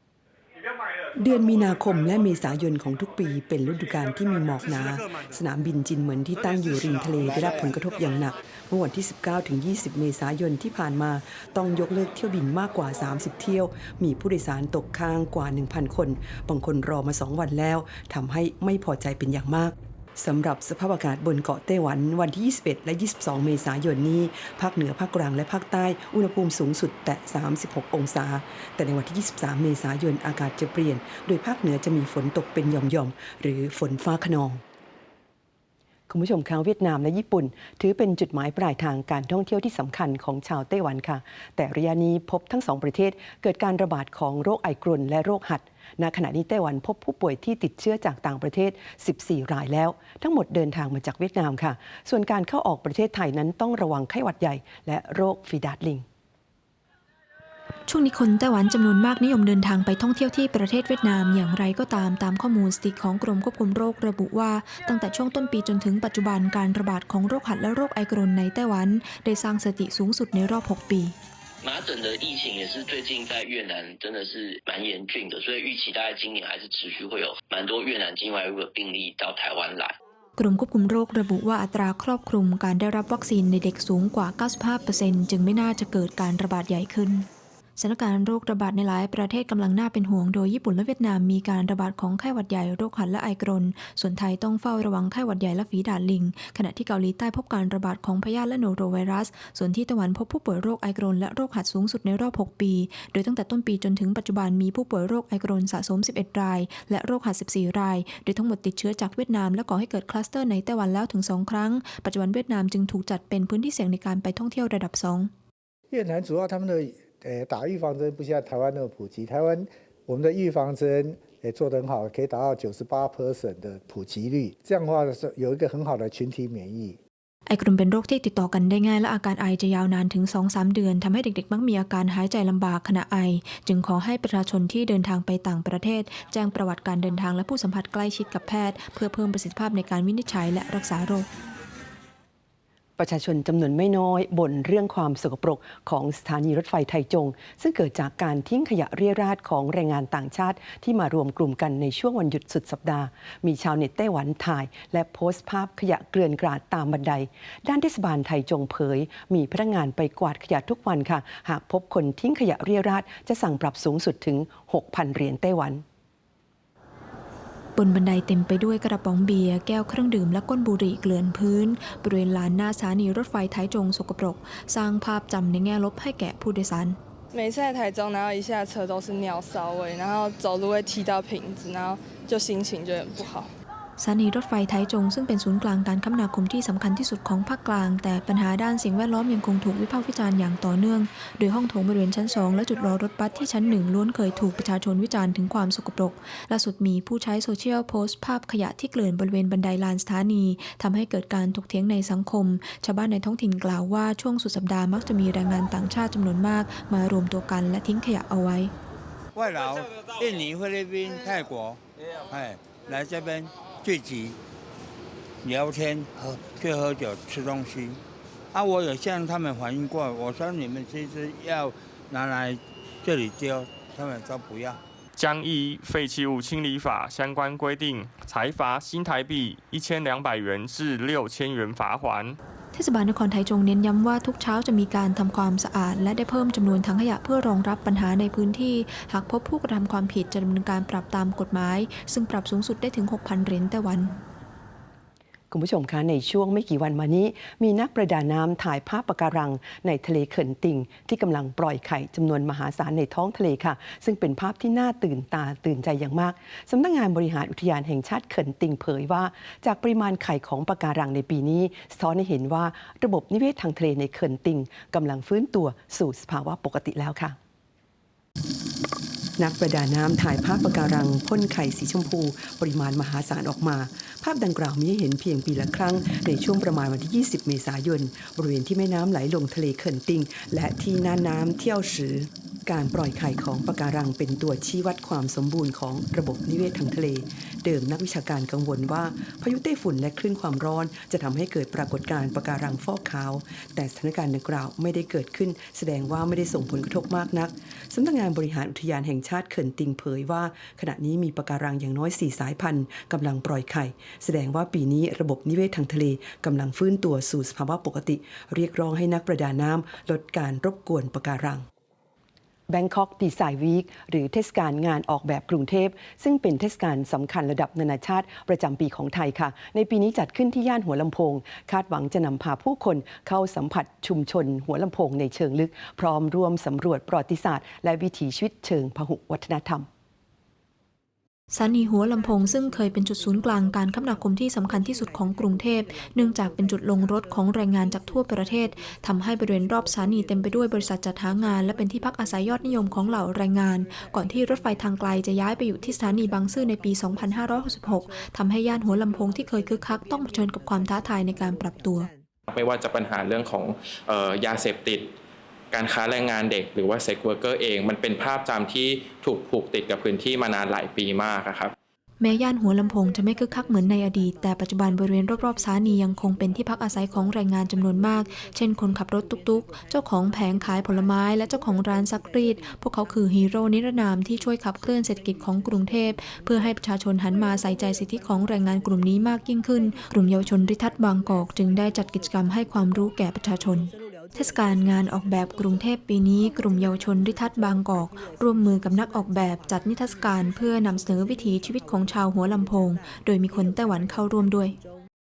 เดือนมีนาคมและเมษายนของทุกปีเป็นฤดูกาลที่มีหมอกหนา สนามบินจินเหมินที่ตั้งอยู่ริมทะเลได้รับผลกระทบอย่างหนัก เมื่อวันที่ 19ถึง20 เมษายนที่ผ่านมาต้องยกเลิกเที่ยวบินมากกว่า 30 เที่ยว มีผู้โดยสารตกค้างกว่า 1,000 คน บางคนรอมา 2 วันแล้วทำให้ไม่พอใจเป็นอย่างมาก สำหรับสภาพอากาศบนเกาะไต้หวันวันที่ 21 และ 22 เมษายนนี้ ภาคเหนือภาคกลางและภาคใต้อุณหภูมิสูงสุดแต่ 36 องศา แต่ในวันที่ 23 เมษายนอากาศจะเปลี่ยน โดยภาคเหนือจะมีฝนตกเป็นหย่อมๆหรือฝนฟ้าขนอง คุณผู้ชมคะเวียดนามและญี่ปุ่น ถือเป็นจุดหมายปลายทางการท่องเที่ยวที่สำคัญของชาวไต้หวันค่ะ แต่ระยะนี้พบทั้งสองประเทศเกิดการระบาดของโรคไอกรุนและโรคหัดณขณะนี้ไต้หวันพบผู้ป่วยที่ติดเชื้อจากต่างประเทศ 14 รายแล้ว ทั้งหมดเดินทางมาจากเวียดนามค่ะ ส่วนการเข้าออกประเทศไทยนั้นต้องระวังไข้หวัดใหญ่ และโรคฟีดาดลิง ช่วงนี้คนไต้หวันจำนวนมากนิยมเดินทางไปท่องเที่ยวที่ประเทศเวียดนามอย่างไรก็ตามตามข้อมูลสถิติของกรมควบคุมโรคระบุว่า ตั้งแต่ช่วงต้นปีจนถึงปัจจุบันการระบาดของโรคหัดและโรคไอกรนในไต้หวัน ได้สร้างสถิติสูงสุดในรอบ 6 ปี麻疹的疫情也是最近在越南真的是蛮严峻的，所以预期大概今年还是持续会有蛮多越南境外入的病例到台湾来。กรมควบคุมโรคระบุว่าอัตราครอบคลุมการได้รับวัคซีนในเด็กสูงกว่า 95%จึงไม่น่าจะเกิดการระบาดใหญ่ขึ้น สถานการณ์โรคระบาดในหลายประเทศกำลังน่าเป็นห่วงโดยญี่ปุ่นและเวียดนามมีการระบาดของไข้หวัดใหญ่โรคหัดและไอกรน ส่วนไทยต้องเฝ้าระวังไข้หวัดใหญ่และฝีดาดลิง ขณะที่เกาหลีใต้พบการระบาดของพยาธิและโนโรไวรัส ส่วนที่ตะวันพบผู้ป่วยโรคไอกรนและโรคหัดสูงสุดในรอบ 6 ปี โดยตั้งแต่ต้นปีจนถึงปัจจุบันมีผู้ป่วยโรคไอกรนสะสม 11 ราย และโรคหัด 14 ราย โดยทั้งหมดติดเชื้อจากเวียดนามและก่อให้เกิดคลัสเตอร์ในไต้หวันแล้วถึง 2 ครั้ง ปัจจุบันเวียดนามจึงถูกจัดเป็นพื้นที่เสี่ยงในการไปท่องเที่ยวระดับ2越南主要他们的诶、打预防针不像台湾那么普及，台湾我们的预防针也做得很好，可以达到九十八 percent 的普及率，这样的话是有一个很好的群体免疫。ไอกลุ่มเป็นโรคที่ติดต่อกันได้ง่ายและอาการไอจะยาวนานถึง 2-3 เดือน ทำให้เด็กๆ มักมีอาการหายใจลำบากขณะไอ จึงขอให้ประชาชนที่เดินทางไปต่างประเทศ แจ้งประวัติการเดินทางและผู้สัมผัสใกล้ชิดกับแพทย์ เพื่อเพิ่มประสิทธิภาพในการวินิจฉัยและรักษาโรค ประชาชนจำนวนไม่น้อยบ่นเรื่องความสกปรกของสถานีรถไฟไทจง ซึ่งเกิดจากการทิ้งขยะเรี่ยราดของแรงงานต่างชาติ ที่มารวมกลุ่มกันในช่วงวันหยุดสุดสัปดาห์ มีชาวเน็ตไต้หวันถ่าย และโพสต์ภาพขยะเกลื่อนกราดตามบันได ด้านเทศบาลไทจงเผย มีพนักงานไปกวาดขยะทุกวันค่ะ หากพบคนทิ้งขยะเรี่ยราดจะสั่งปรับสูงสุดถึง 6,000 เหรียญไต้หวัน บนบันไดเต็มไปด้วยกระป๋องเบียร์แก้วเครื่องดื่มและก้นบุหรี่เกลื่อนพื้น บริเวณลานหน้าสถานีรถไฟไทจงสกปรก สร้างภาพจำในแง่ลบให้แก่ผู้โดยสาร每次在台中，然后一下车都是尿骚味，然后走路会踢到瓶子，然后就心情就很不好。 สถานีรถไฟไทจงซึ่งเป็นศูนย์กลางการคมนาคมที่สำคัญที่สุดของภาคกลาง แต่ปัญหาด้านสิ่งแวดล้อมยังคงถูกวิพากษ์วิจารณ์อย่างต่อเนื่อง โดยห้องโถงบริเวณชั้น 2 และจุดรอรถบัสที่ชั้น 1 ล้วนเคยถูกประชาชนวิจารณ์ถึงความสกปรกล่าสุดมีผู้ใช้โซเชียลโพสต์ภาพขยะที่เกลื่อนบริเวณบันไดลานสถานี ทำให้เกิดการถกเถียงในสังคม ชาวบ้านในท้องถิ่นกล่าวว่าช่วงสุดสัปดาห์มักจะมีแรงงานต่างชาติจำนวนมาก มารวมตัวกันและทิ้งขยะเอาไว้外劳、印尼、菲律宾、泰国，哎，来这边聚集聊天、喝去喝酒、吃东西。啊，我有向他们反映过，我说你们其实要拿来这里丢，他们说不要。将依废弃物清理法相关规定，裁罚新台币一千两百元至六千元罚款。 เทศบาลนครไทยจงเน้นย้ำว่าทุกเช้าจะมีการทำความสะอาด และได้เพิ่มจำนวนถังขยะเพื่อรองรับปัญหาในพื้นที่ หากพบผู้กระทำความผิดจะดำเนินการปรับตามกฎหมาย ซึ่งปรับสูงสุดได้ถึง 6,000 เหรียญไต้หวัน คุณผู้ชมคะในช่วงไม่กี่วันมานี้ มีนักประดาน้ำถ่ายภาพปะการัง ในทะเลเขินติง ที่กำลังปล่อยไข่จำนวนมหาศาลในท้องทะเลค่ะ ซึ่งเป็นภาพที่น่าตื่นตาตื่นใจอย่างมากสำนักงานบริหารอุทยานแห่งชาติเขินติงเผยว่า จากปริมาณไข่ของปะการังในปีนี้สะท้อนให้เห็นว่าระบบนิเวศทางทะเลในเขินติงกำลังฟื้นตัวสู่สภาวะปกติแล้วค่ะ นักประดาน้ำถ่ายภาพปะการังพ่นไข่สีชมพู ปริมาณมหาศาลออกมา ภาพดังกล่าวมีให้เห็นเพียงปีละครั้ง ในช่วงประมาณวันที่ 20 เมษายน บริเวณที่แม่น้ำไหลลงทะเลเขินติง และที่น่านน้ำเที่ยวสือ การปล่อยไข่ของปะการังเป็นตัวชี้วัดความสมบูรณ์ของระบบนิเวศทางทะเล เดิมนักวิชาการกังวลว่า พายุไต้ฝุ่นและคลื่นความร้อน จะทำให้เกิดปรากฏการณ์ปะการังฟอกขาว แต่สถานการณ์ดังกล่าวไม่ได้เกิดขึ้น แสดงว่าไม่ได้ส่งผลกระทบมากนักสำนักงานบริหารอุทยานแห่งชาติเขินติงเผยว่า ขณะนี้มีปะการังอย่างน้อย 4 สายพันธุ์กำลังปล่อยไข่ แสดงว่าปีนี้ระบบนิเวศทางทะเลกำลังฟื้นตัวสู่สภาวะปกติ เรียกร้องให้นักประดาน้ำลดการรบกวนปะการัง Bangkok Design Week หรือเทศกาลงานออกแบบกรุงเทพ ซึ่งเป็นเทศกาลสำคัญระดับนานาชาติประจำปีของไทยค่ะ ในปีนี้จัดขึ้นที่ย่านหัวลำโพง คาดหวังจะนำพาผู้คนเข้าสัมผัสชุมชนหัวลำโพงในเชิงลึก พร้อมร่วมสำรวจประวัติศาสตร์ และวิถีชีวิตเชิงพหุวัฒนธรรม สถานีหัวลำโพงซึ่งเคยเป็นจุดศูนย์กลางการคมนาคมที่สำคัญที่สุดของกรุงเทพ เนื่องจากเป็นจุดลงรถของแรงงานจากทั่วประเทศทำให้บริเวณรอบสถานีเต็มไปด้วยบริษัทจัดหางาน และเป็นที่พักอาศัยยอดนิยมของเหล่าแรงงาน ก่อนที่รถไฟทางไกลจะย้ายไปอยู่ที่สถานีบางซื่อในปี 2566ทำให้ย่านหัวลำโพงที่เคยคึกคักต้องเผชิญกับความท้าทายในการปรับตัว ไม่ว่าจะปัญหาเรื่องของออยาเสพติด การค้าแรงงานเด็กหรือว่าเซ็กเวอร์เกอร์เอง มันเป็นภาพจำที่ถูกผูกติดกับพื้นที่มานานหลายปีมากครับแม้ย่านหัวลำโพงจะไม่คึกคักเหมือนในอดีต แต่ปัจจุบันบริเวณรอบๆสถานียังคงเป็นที่พักอาศัยของแรงงานจำนวนมาก เช่นคนขับรถตุกๆ เจ้าของแผงขายผลไม้และเจ้าของร้านซักรีด พวกเขาคือฮีโร่นิรนามที่ช่วยขับเคลื่อนเศรษฐกิจของกรุงเทพ เพื่อให้ประชาชนหันมาใส่ใจสิทธิของแรงงานกลุ่มนี้มากยิ่งขึ้น กลุ่มเยาวชนริทัศน์บางกอกจึงได้จัดกิจกรรมให้ความรู้แก่ประชาชน เทศกาลงานออกแบบกรุงเทพปีนี้กลุ่มเยาวชนริทัศบางกอก ร่วมมือกับนักออกแบบจัดนิทรรศการเพื่อนำเสนอวิถีชีวิตของชาวหัวลำโพง โดยมีคนไต้หวันเข้าร่วมด้วย